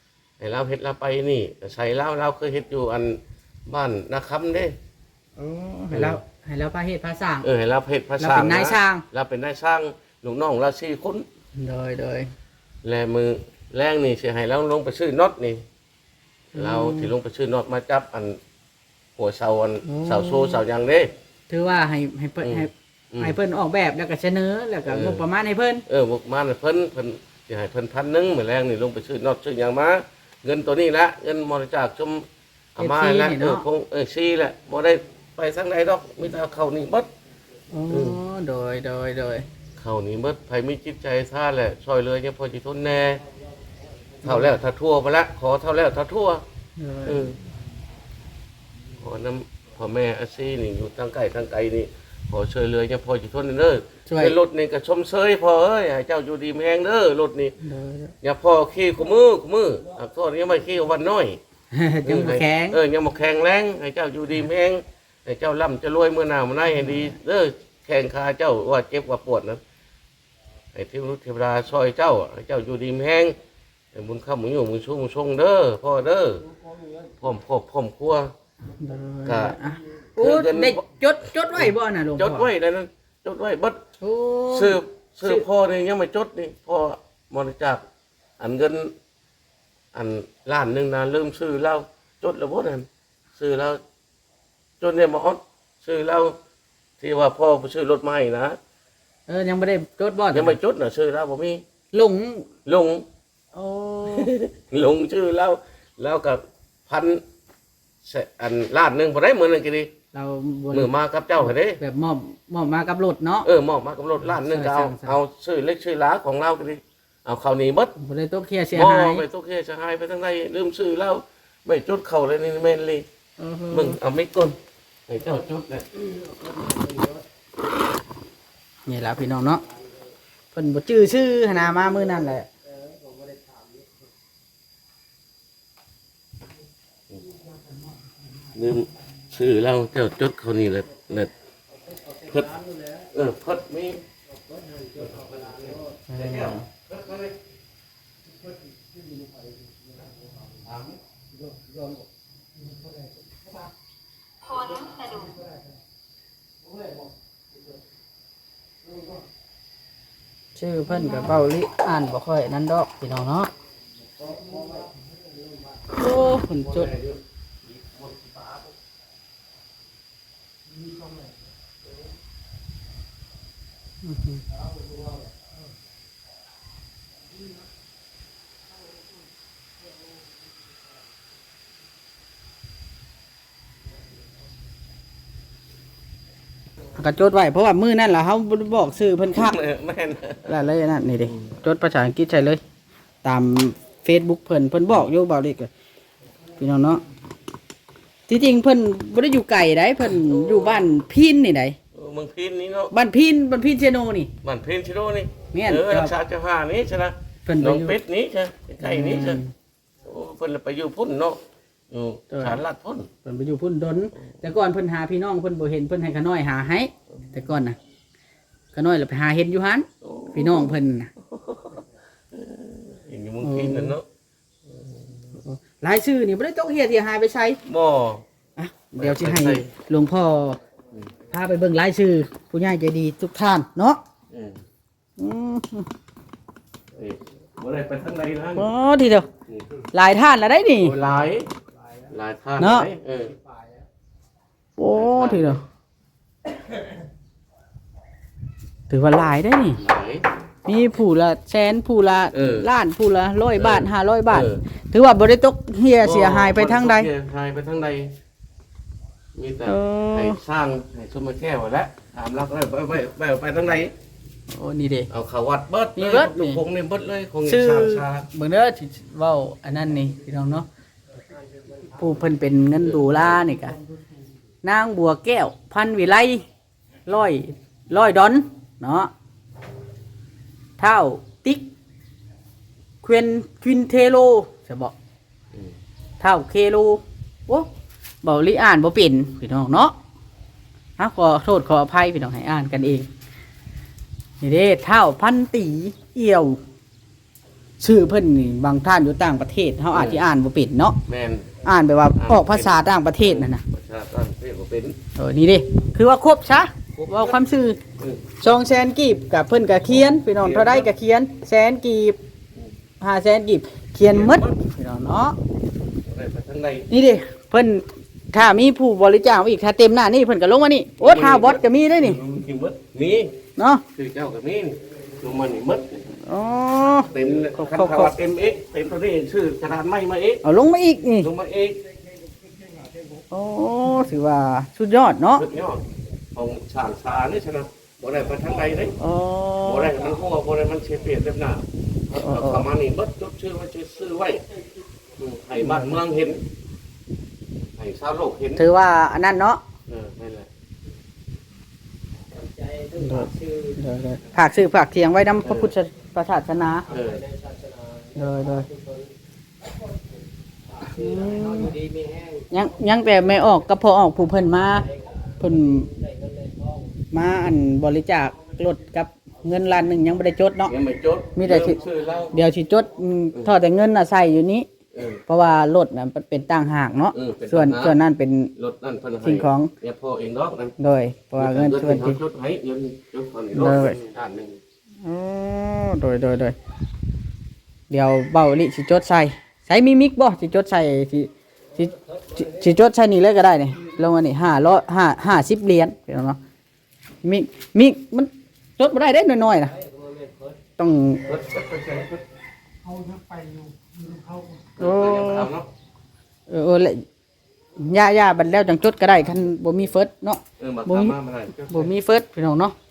ให้เราเฮ็ดเราไปนี่อาศัยเล่าเราเคยเฮ็ดอยู่อันบ้านนาคำเด้ โอ้ให้เราให้เราพาเฮ็ดพาสร้าง เออให้เราเฮ็ดภาเราษาเป็นนายช่าง เราเป็นนายช่างลูกน้องเราสี่คน โดยโดย แลมือแรงนี่สิให้เราลงไปซื้อน็อตนี่อืม เราที่ลงไปซื้อน็อตมาจับอัน หัวเสาอันโอ้ เสาโซ่เสาหยังเด้ ถือว่าให้ให้เพิ่นอืมให้อืมให้เพิ่นออกแบบแล้วก็เสนอแล้วก็เออ งบประมาณให้เพิ่นเออบุกมาน่ะเพิ่นเพิ่นสิให้เพิ่นพันหนึงมื้อแรงนี่ลงไปซื้อน็อตซื้อหยังมา เงินตัวนี้ละเงินบริจาคชมเอามาละเออคงเออซีแหละบ่ได้ไปทางใดดอกมีแต่เอาเข้านี่เบิด โอ้โดยโดยโดยเข้านี่เบิดไผมีจิตใจซ่าแหละช่วยเหลือยังพอสิทนแน่ เท่าแล้วถ้าทั่วไปละขอเท่าแล้วถ้าทั่วโดยเออขอน้ำพ่อแม่อาซีนี่อยู่ทางไกลทางไกลนี่ขอช่วยเหลือยังพอจะทนเด้อช่วยเป็นรถนี่ก็ชมเชยพอเอ้ยให้เจ้าอยู่ดีแมงเด้อรถนี่โดยอย่าพอขี่ขมือขมืออักโทษยังไม่ขี่วันน้อยจังบ่แข็งเออยังมาแข็งแรงให้เจ้าอยู่ดีแมงให้เจ้าร่ำจะรวยเมื่อหน้ามาได้ให้ดีเด้อแข่งขาเจ้าว่าเจ็บว่าปวดนะให้เทวรุเทวดาช่วยเจ้าให้เจ้าอยู่ดีแมง ให้บุญข้ามุญอยู่มุญชุ่มมุญชงเด้อพ่อเด้อพร้อมครอบพร้อมครัว ก็ อะโอ้ได้จดจดไว้บ่น่ะหลวงพ่อจดไว้แล้วนั้นจดไว้บัดโอ้ซื้อซื้อพ่อนี่ยังไม่จดนี่พ่อบริจาคอันเงิน อันล้านหนึ่งนะเริ่มซื้อเหล้าจดแล้วบ่นั่นซื้อเหล้าจดเนี่ยมาออดซื้อเหล้าที่ว่าพ่อไปซื้อรถใหม่นะเออยังบ่ได้จดบ่ยังไม่จดน่ะซื้อเหล้าบ่มี หลงลง โอ้ลงชื่อเหล้าแล้วกับพันแสอันล้านหนึ่งบ่ได้เหมือนกันกี่ดีเราบ่มือมากับเจ้าเด้ แบบมอบมอบมากับรถเนาะ เออมอบมากับรถล้านหนึงก็เอาใช่ๆเอาชื่อเล็กชื่อหล้าของเราก็ดีเอาเขาวหนี้บัดบ่ได้ตกเคลียร์เสียมอหายไปตุกเคจะหายไปทั้งในลืมชื่อเราไม่จุดเข่าเลยนี่แม่นเลยเออมึงเอาไม่ก้นให้เจ้าจุดเลยนี่ล่ะพี่น้องเนาะเพิ่นบ่จื้อชื่อหนนามามื้อนั้นแหละ ลืมชื่อเราเจ้าจดเขานี่เลยเลยเพิดเออเพิดมีชื่อเพิ่นก็เบ้าลิอ่านบ่ค่อยนั่นดอกพี่น้องเนาะโอ้เพิ่นจด ก็จดไว้เพราะว่ามือนั้นแหละเฮาบอกชื่อเพิ่นคักเออแม่นแล้วเลยนั่นนี่ดิจดภาษาอังกฤษใช่เลย ตาม Facebook เพิ่นเพิ่นบอกอยู่เบาด็กพี่น้องเนาะที่จริงเพิ่นบ่ได้อยู่ไกลได้เพิ่นอยู่บ้านพินนี่ได เออเมืองพินนี่เนาะบ้านพินบ้านพินเชโนนี่ บ้านพินชิโร่นี่แม่นเออครับ รักษาเจ้าห้านี้ใช่ไหมเพิ่นไปน้องอยู่ เป็ดนี้ใช่ไก่นี้ใช่โอ้เพิ่นไปอยู่พุ่นเนาะอยู่เออฐานลาดพุ่นเพิ่นไปอยู่พุ่นดน แต่ก่อนเพิ่นหาพี่น้องเพิ่นบ่เห็นเพิ่นให้ขาน้อยหาให้ แต่ก่อนน่ะขาน้อยแล้วไปหาเห็นอยู่หันโอ้พี่น้องเพิ่นน่ะอย่างนี้เมึงพินนั่นเนาะหลายชื่อนี่บ่ได้ตกเฮียที่หายไปใช้บ่ อะเดี๋ยวสิให้ไปใส่หลวงพ่อ พาไปเบิ่งรายชื่อผู้ใหญ่ใจดีทุกท่านเนาะอืมอืมเอ้ยบ่ได้ไปทางใดนะโอ้ทีเดียวหลายท่านแล้วได้นี่ โอ้หลายหลายท่านเนาะไหเออโอ้ทีเดียวถือว่าหลายได้นี่ หลาย มีผู้ละแสนผู้ละเออล้านผู้ละร้อยบาทห้าร้อยบาท เออ ถือว่าบริตกเฮียเสียหายไปทางใด เสียหายไปทางใด มีแต่เออให้สร้างให้สมมาแก้วและถามรักแล้วไปไปไปไปทางใดโอ้นี่เด้ เอาเขาวัดเบิดมีเลยเบิด ลูกคงนี่เบิดเลยคงชื่อสร้างชาเบิ่งเด้อที่เว้าอันนั้นนี่พี่น้องเนาะผู้เพิ่นเป็นเงินดูลานี่กะนางบัวแก้ว พันวิไลร้อยร้อยดอนเนาะเท่าติ๊กเควนควินเทโลจะบอกอืมเท่าเคโลโอ้ เบาลิอ่านบ่เป็นพี่น้องเนาะฮะขอโทษขออภัยพี่น้องให้อ่านกันเองนี่เด้เท่าพันตีเอี่ยวชื่อเพิ่นนี่บางท่านอยู่ต่างประเทศเขาอาจจะอ่านบ่เป็นเนาะแม่นอ่านแบบว่าอ่านออกภาษาต่างประเทศนั่นน่ะประชาชนเรียกว่าเป็นเออนี่เด้คือว่าครบซะเว่าความชื่ออืมสองแสนกีบกับเพิ่นก็เขียนพี่น้องเท่าใดก็เขียนแสนกีบห้าแสนกีบเขียนหมดพี่น้องเนาะได้ไปทางใดนี่เด้เพิ่น ถ้ามีผู้บริจาคอีกถ้าเต็มหน้านี่เพิ่นก็ลงมานี่โอ้ถ้าบอสก็มีด้วยนี่มีหมดนี่เนาะคือเจ้ากับนี่นี่ลงมานี่หมดอ๋อเต็มเลยครบคันครบขาวาเต็มเอ็กเต็มตัวนี้ชื่อกระดานไม้มาเอ็กเอาลงมาอีกนี่ลงมาเอ็กโอ้ถือว่าสุดยอดเนาะสุดยอดของช่างชานี่ใช่ไหมบ่ได้ไปทางใดเด้โอ้บ่ได้มันหัวบ่ได้มันเสียเปรียบเต็มหน้าเอาเข้ามานี่เบิดจดชื่อไว้ชื่อซื้อไว้อืมให้บ้านเมืองเห็น ให้ชาวโลกเห็นถือว่าอันนั้นเนาะเออนั่นแหละใจถึงฝากชื่อฝากซื้อฝากเทียงไว้นำพระพุทธศาสนาเออในศาสนาเลยเลยชื่อให้เขาอยู่ดีมีแห้งยังยังแต่ไม่ออกก็พอออกผู้เพิ่นมาเพิ่นได้เงินได้ทองมาอันบริจาครถกับเงินล้านหนึงยังบ่ได้จดเนาะ ยังไม่จดมีแต่สิเริ่ชื่อเราเดี๋ยวสิจดอืมทอดแต่เงินน่ะใส่อยู่นี้ เออ เพราะว่ารถน่ะมันเป็นต่างหากเนาะ เออเป็นส่วนต่างหาก ส่วนนั้นเป็น รถนั่นเพิ่นให้สิ่งของเนี่ยพ่อเองดอกนั่นโดยเพราะว่าเงินส่วนที่ที่จดให้เงินจดตอนนี้เลย ด้านหนึงโอ้โดยโดยโดยเดี๋ยวเบาลิสิจดใส่ใส่มีมิกบ่สิจดใส่สิสิสิสิจดใส่นี่เลยก็ได้นี่ลงอันนี้ห้าร้อยห้าห้าสิบเหรียญเห็นเนาะมิกมิกมันจดบ่ได้เด้น้อยๆนะต้องรถรถไปใช้รถ เขาจะไปอยู่อยู่เขาโอ้ทำเนาะเออเออและย่าย่าบัดแล้วจังจดก็ได้คันบ่มีเฟิร์สเนาะ เออมาบ่มีทำมาเมื่อไหร่จดบ่มีเฟิร์สพี่น้องเนาะ